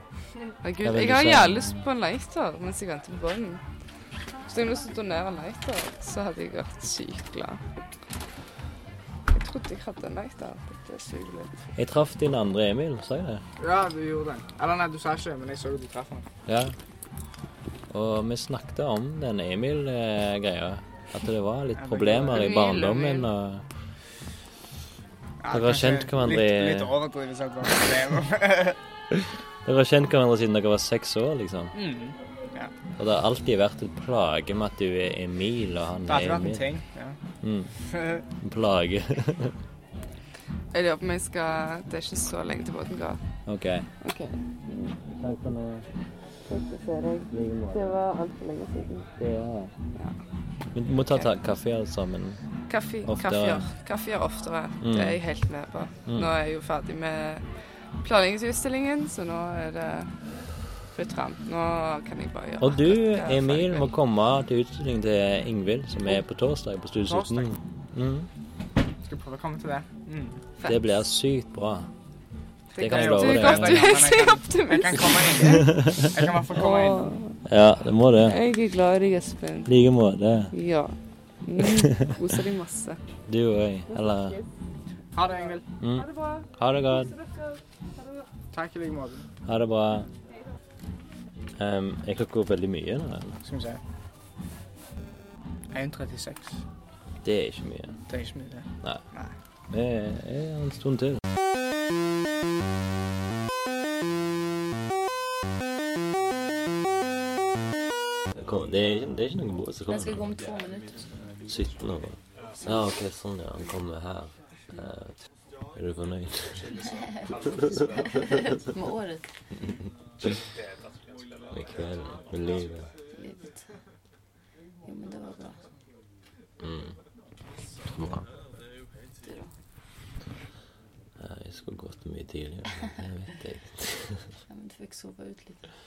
Herregud, Jeg vil jeg har ikke- jævlig lyst på en lighter mens jeg venter på båten. Hvis jeg hadde lyst til å donere en lighter, så hadde jeg vært sykt glad. Jeg trodde jeg hadde en lighter. Dette suger litt. Jeg traff din andre Emil, sa jeg det? Ja, du gjorde det. Eller nei, du sa ikke det, men jeg så at du traff han. Ja. Og vi snakket om den Emil-greia. At det var litt problemer i Emil, barndommen og Dere har kjent hverandre Litt, litt i- overdrivelse at det var Dere har kjent hverandre siden dere var seks år, liksom. Mm, ja. Og det har alltid vært en plage med at du er Emil, og han Det har alltid er vært en Emil. ting, ja. Mm. En Plage. Jeg lurer på om jeg skal Det er ikke så lenge til båten går. OK. Ok. Takk for nå. Godt å se deg. Det var altfor lenge siden. Det er Vi må ta ta kaffe sammen. Kaffe, Oftere. kaffer, kaffer oftere. Mm. Det er jeg helt med på. Mm. Nå er jeg jo ferdig med planleggingsutstillingen, så nå er det fritt fram. Nå kan jeg bare gjøre Og du, Emil, må komme til utstillingen til Ingvild, som er på torsdag på Studio 17. Mm. Skal prøve å komme til det. Mm. Det blir sykt bra. Det kan jeg jeg love gjøre. deg. Du er godt- Du er så Jeg kan komme inn. Jeg kan i hvert fall komme inn. Ja, det må det. Jeg er glad i deg, Espen. I like måte. Ja. Mm. Koser deg masse. Du òg. Eller Ha det, Ingvild. mm. Ha det godt. Takk i like måte. Ha det bra. Um, jeg klokka veldig mye nå. eller? Skal vi se. 1.36. Det er ikke mye. Det er ikke mye, det. Nei. Nou. Det er er en stund til. Kom, det, er, ikke- det er ikke noe båt som Den skal gå kommer. om två minutter. 17 år. Ja, OK, sånn, ja. Han kommer her. Eh, er du fornøyd? Med året. Med kvelden. Med livet. Livet. Jo, men det var bra. Mm. Bra. Ja, Jeg skulle gått mye tidligere, men det vet jeg. Ja, men du fikk sove ut litt.